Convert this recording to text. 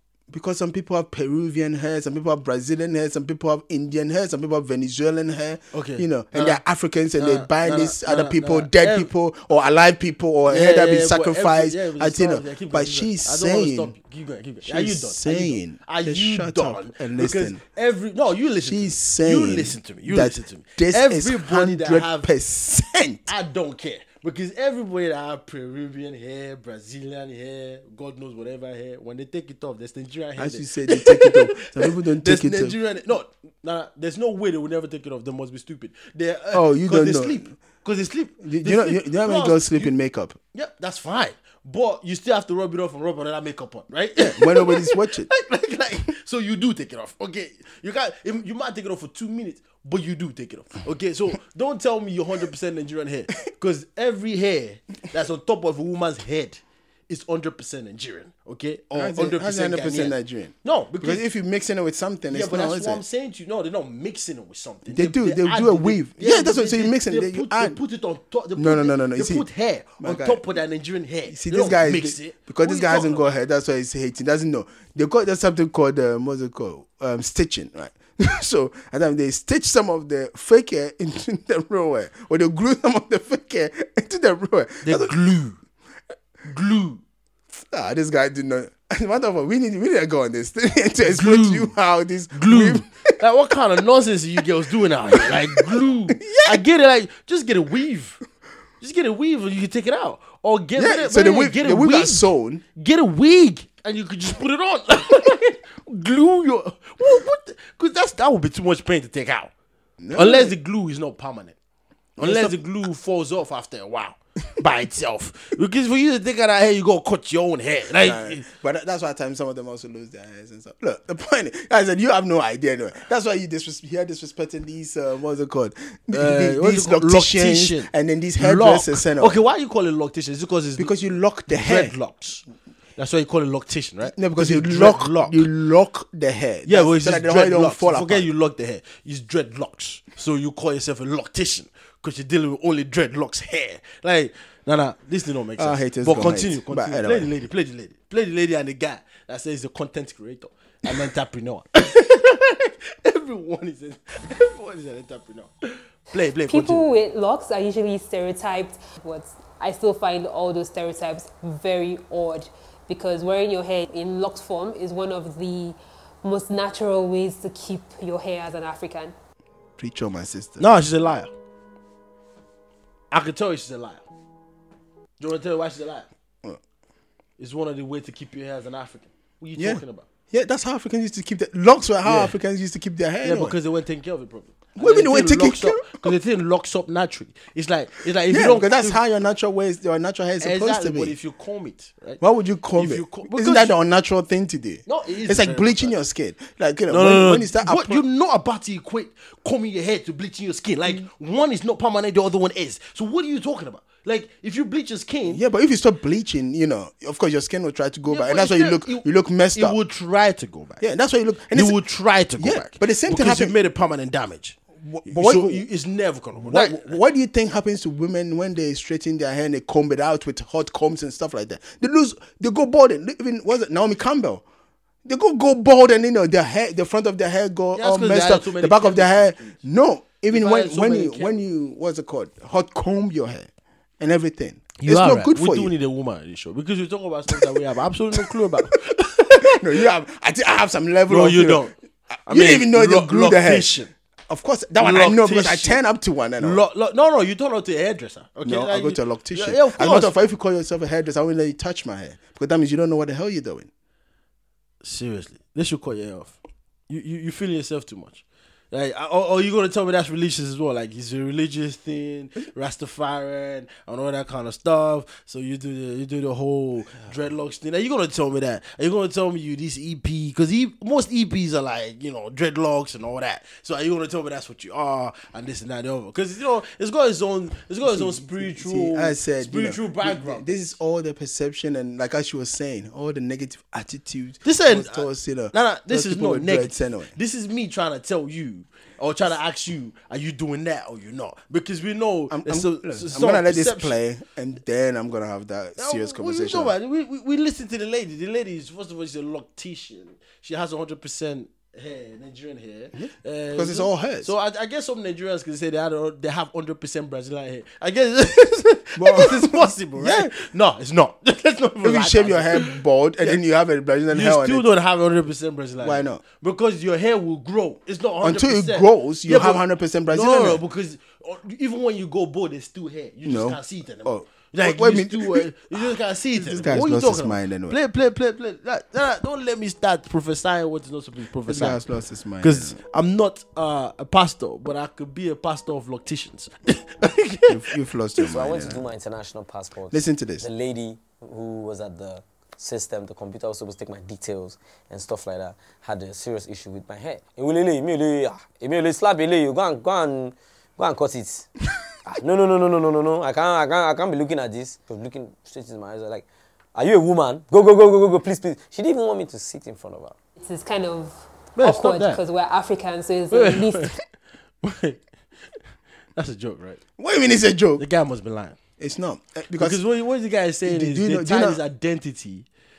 Because some people have Peruvian hair, some people have Brazilian hair, some people have Indian hair, some people have Venezuelan hair. Okay. you know, and Nah, they're Africans and they nah, buy nah, these nah, other nah, people, nah. dead Ev- people or alive people or hair yeah, that been but every- sacrificed. yeah, it was I think, sacrificed. I keep but going, keep she's going. I don't saying wanna stop you. Keep going, keep going. Are you she's done? saying, Are you done? Are just you shut done? up and Because listen. every no, you listen. she's to me. saying you listen to me. You that listen to me. This Everybody is that hundred have percent. I don't care because everybody that have Peruvian hair, Brazilian hair, God knows whatever hair, when they take it off, there's Nigerian hair. As there. you said, they take it off. Some people don't There's take it off. Nigerian. No, nah, there's no way they will never take it off. They must be stupid. They uh, Oh, you 'cause don't they know. sleep because they sleep. You, They you know, you, sleep. you know how many Plus, girls sleep you- in makeup? Yep, that's fine. But you still have to rub it off and rub another makeup on, right? When nobody's watching. like, like, like, so you do take it off. Okay. You can't you might take it off for two minutes, but you do take it off. Okay, so don't tell me you're hundred percent Nigerian hair. Because every hair that's on top of a woman's head is hundred percent Nigerian. Okay? Or How's it- how's it Oh, hundred percent 100% Nigerian? No, Because because, if you're mixing it with something, yeah, it's but not, that's is what it? I'm saying to you. No, they're not mixing it with something. They do. They add- do a weave. Yeah, that's what- so you mix it, They then you put, add. They put it on top. they No, put no, no, it- no, no, you They see- put hair my on guy. top of that Nigerian hair. See, They this don't guy, mix it. because What this you guy hasn't talking got about? hair, that's why he's hating. Doesn't know. They got there's something called uh, what's it called? Um, stitching, right? so and then they stitch some of the fake hair into the real hair, or they glue some of the fake hair into the real hair. That's The what- glue. Glue. Ah, this guy did not. Wonderful. We need we need to go on this to explain to you how this Glue. weave- like what kind of nonsense are you girls doing out here? Like glue. I get it, like just get a weave. Just get a weave and you can take it out. Or get Yeah, rid of- so the wait, wig- get a the wig are wig. sewn. Get a wig and you could just put it on. glue your what, what cause that's that would be too much pain to take out. Unless the glue is not permanent. Unless the glue falls off after a while by itself. Because for you to take out that hair, you gotta cut your own hair. Like Right. But that- that's why at times some of them also lose their hairs and stuff. Look, the point is, I said you have no idea anyway. That's why you disres- here disrespecting these uh, what's it called? The- the- what's these Uh, it called? locticians Loctician. and then these Lock. hairdressers and all. Okay, why you call it loctician? It's because it's because you lock the hair. dreadlocks. That's why you call it loctician, right? No, because you lock, dreadlock. you lock the hair. yeah, That's- well, it's so just that the hair don't dreadlocks. fall Forget apart. you lock the hair. It's dreadlocks. So you call yourself a loctician because you're dealing with only dreadlocks hair. Like, nah, nah, this thing don't make Ah, sense. haters but gonna continue, hate. continue. But play anyway. the lady, play the lady, play the lady and the guy that says he's a content creator, an entrepreneur. everyone is, a, everyone is an entrepreneur. Play, play, People continue. with locks are usually stereotyped, but I still find all those stereotypes very odd because wearing your hair in locked form is one of the most natural ways to keep your hair as an African. Preach on my sister. No, she's a liar. I can tell you she's a liar. Do you want to tell you why she's a liar? What? It's one of the ways to keep your hair as an African. What are you Yeah. talking about? Yeah, that's how Africans used to keep their locks were how Yeah. Africans used to keep their hair. Yeah, on. because they weren't taking care of it properly. What do you mean they weren't taking care of- Because the thing locks up naturally. It's like it's like if you yeah, don't because that's if- how your natural way is, your natural hair is supposed exactly. to be. But if you comb it, right? Why would you comb If it? you co- Isn't because that the you- unnatural thing to do? No, it is It's like very bleaching natural. your skin. Like you know, No, when, no, no, no. when you start What- appro- you're not about to equate combing your hair to bleaching your skin. Like Mm. one is not permanent, the other one is. So what are you talking about? Like if you bleach your skin, Yeah, but if you stop bleaching, you know, of course your skin will try to go yeah, back, but and that's why you it's look still- you look messed it up. will try to go back. yeah, that's why you look. And you it's- will try to go Yeah, back. but the same thing because happen- you've made a permanent damage. but what- so you, it's never gonna work. What, That- what do you think happens to women when they straighten their hair and they comb it out with hot combs and stuff like that? They lose, they go bald. And even was it Naomi Campbell? They go go bald and you know their hair, the front of their hair go Yeah, it's all 'cause they messed added up, so many the back of their hair. chemicals. No, even They've when added so when many you when you what's it called hot comb your hair and everything. You it's are not right. good we for do you. need a woman in the show because we talk about stuff that we have absolutely no clue about. no, you have. I think I have some level. No, of, you know, don't. I- I you didn't mean, even know they lo- glue the hair. loctician. Of course, that one I know because I Loctician. turn up to one. And all. Lo- lo- no, no, you turn out to a hairdresser. Okay, No, I Like, go to a you- loctician. Yeah, yeah, of As a matter of course. fact, if you call yourself a hairdresser, I won't let you touch my hair because that means you don't know what the hell you're doing. Seriously, they should cut your hair off. You you you feeling yourself too much. Like, I- or, or you gonna tell me that's religious as well? Like, it's a religious thing, Rastafarian, and all that kind of stuff. So you do the you do the whole dreadlocks thing. Are you gonna tell me that? Are you gonna tell me you this E EP? Because most EPs are like you know dreadlocks and all that. So are you gonna tell me that's what you are and this and that and the other? Because you know it's got its own it's got its own spiritual See, I said, you know, spiritual th- th- background. This is all the perception and, like as you were saying, all the negative attitudes. This ain't towards- towards, you know, no, no, those this is people not with dreads negative. anyway. This is me trying to tell you or trying to ask you, are you doing that or you not? Because we know I'm, I'm, there's so- look, so- I'm some gonna let this perception. play, and then I'm gonna have that Now, serious what you conversation. talking about? We, we we listen to the lady. The lady is first of all she's a loctician. She has hundred percent hair, Nigerian hair. Uh, Because it's so- all hers. So I, I guess some Nigerians can say they had a- they have hundred percent Brazilian hair. I guess, I guess it's possible, right? Yeah. No, it's not. Let's not even If you lie shave to your ourselves. hair bald and then you have a Brazilian hair You on still it, don't have 100 percent Brazilian. Why hair. not? Because your hair will grow. It's not 100%. Until it grows, you have but- 100% Brazilian No, no, no, hair. because uh, even when you go bald, there's still hair. You just No. can't see it anymore. Oh. Like What- what you, do you still, uh, mean? you just can't see it. This anymore. guy's What you lost his talking mind about? anyway. Play, play, play, play. Nah, nah, don't let me start prophesying what's not supposed to be this guy prophesied. has lost his mind. Because I'm not uh, a pastor, but I could be a pastor of locticians. you've, you've lost your So I mind. went to you do know. my international passport. Listen to this. The lady who was at the system, the computer was supposed to take my details and stuff like that, had a serious issue with my hair. Iwilele, Emile, ah, Emile, slap Emile, go and go and go and cut it. Ah, no, no, no, no, no, no, no, no. I can't, I can't, I can't be looking at this. She was looking straight into my eyes, like, are you a woman? Go, go, go, go, go, go, please, please. She didn't even want me to sit in front of her. It is kind of Man, stop awkward that. because we're African, so it's the least That's a joke, right? What do you mean it's a joke? The guy must be lying. It's not Uh, because, Because what, what the guy is saying Do- is do you they know- do tie you know- his identity